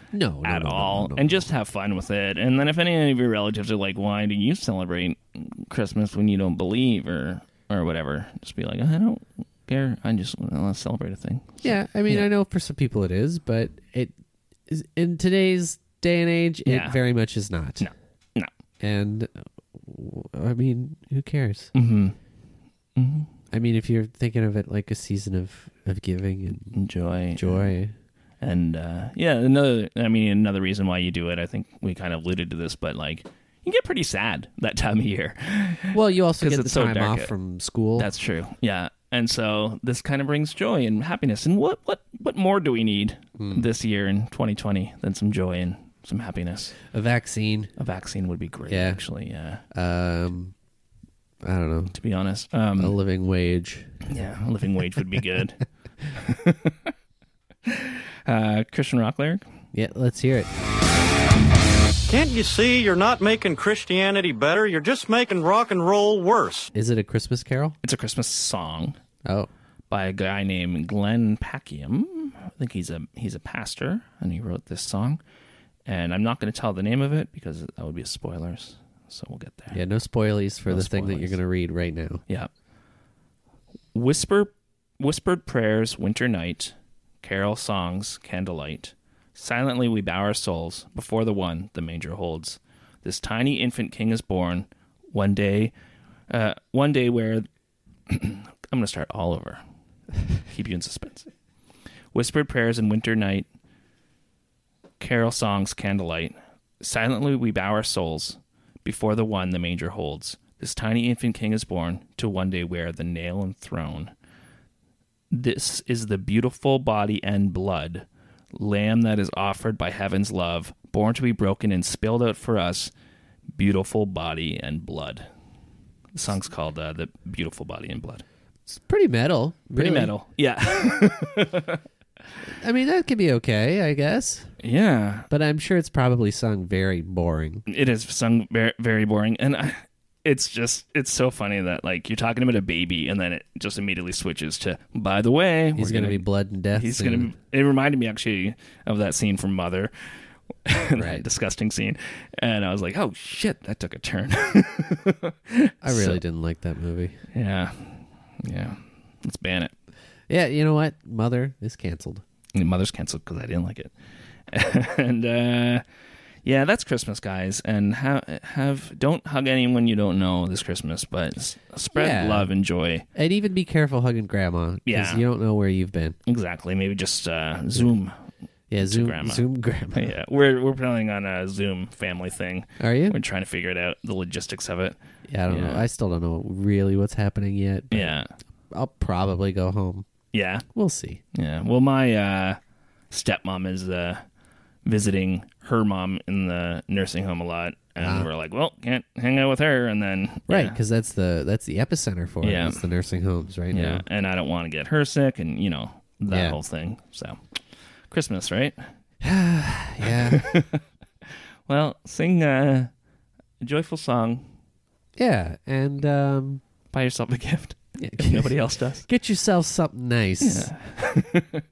No, no, at no, no, all. no, no. And just have fun with it. And then if any of your relatives are like, Why do you celebrate Christmas when you don't believe or or whatever, just be like, I don't care. I just want to celebrate a thing. Yeah, I mean, I know for some people it is, but it is in today's day and age, it Yeah. very much is not. No. No. And uh, w- I mean, who cares? Mm-hmm. Mm-hmm. I mean, if you're thinking of it like a season of of giving and Enjoy. joy, And uh, yeah, another I mean another reason why you do it, I think we kind of alluded to this, but like you get pretty sad that time of year. well, you also 'Cause get the it's so time dark off out. from school. That's true. Yeah. And so this kind of brings joy and happiness. And what what what more do we need this year in 2020 than some joy and some happiness? a vaccine. A vaccine would be great Yeah. actually. Yeah. Um, I don't know, To be honest. a Um living wage. yeah, a living wage would be good. uh Christian rock lyric? Yeah, let's hear it. Can't you see you're not making Christianity better? You're just making rock and roll worse. Is it a Christmas carol? It's a Christmas song. Oh, by a guy named Glenn Packiam. I think he's a he's a pastor, and he wrote this song. And I'm not going to tell the name of it because that would be spoilers. So we'll get there. yeah. No spoilies for No the thing that you're spoilies. going to read right now. Yeah. Whisper, whispered prayers, winter night, carol songs, candlelight. Silently we bow our souls before the one the manger holds. This tiny infant king is born. One day, uh, one day where I'm going to start all over. Keep you in suspense. Whispered prayers in winter night, carol songs, candlelight. Silently we bow our souls before the one the manger holds. This tiny infant king is born to one day wear the nail and throne. This is the beautiful body and blood, lamb that is offered by heaven's love, born to be broken and spilled out for us. Beautiful body and blood. The song's called uh, "The Beautiful Body and Blood." It's pretty metal. Pretty really. metal, yeah. I mean, that could be okay, I guess. Yeah, But I'm sure it's probably sung very boring. it is sung very, very boring, and I, it's just it's so funny that like you're talking about a baby, and then it just immediately switches to. By the way, He's we're going to gonna- be blood and death. He's soon. gonna. It reminded me actually of that scene from Mother. that Right. disgusting scene, and I was like, "Oh shit, that took a turn." I really didn't like that movie. yeah, yeah. Let's ban it. Yeah, you know what? Mother is canceled. And Mother's canceled because I didn't like it. and uh, yeah, that's Christmas, guys. And ha- have don't hug anyone you don't know this Christmas, but s- spread Yeah. love and joy. And even be careful hugging grandma because Yeah. you don't know where you've been. Exactly. Maybe just uh, Zoom. Yeah, zoom, grandma. zoom, grandma. Yeah, we're we're planning on a Zoom family thing. Are you? We're trying to figure it out, the logistics of it. Yeah, I don't know. Yeah. I still don't know really what's happening yet. but Yeah. I'll probably go home. Yeah. We'll see. Yeah. Well, my uh, stepmom is uh, visiting her mom in the nursing home a lot, and we're like, well, can't hang out with her. And then Ah. Right, yeah. because that's the that's the epicenter for Yeah. it. It's the nursing homes right yeah, now. and I don't want to get her sick, and you know that Yeah. whole thing. So Christmas, right? Yeah, Well, sing uh, a joyful song, yeah, and um, buy yourself a gift. If nobody else does. get yourself something nice,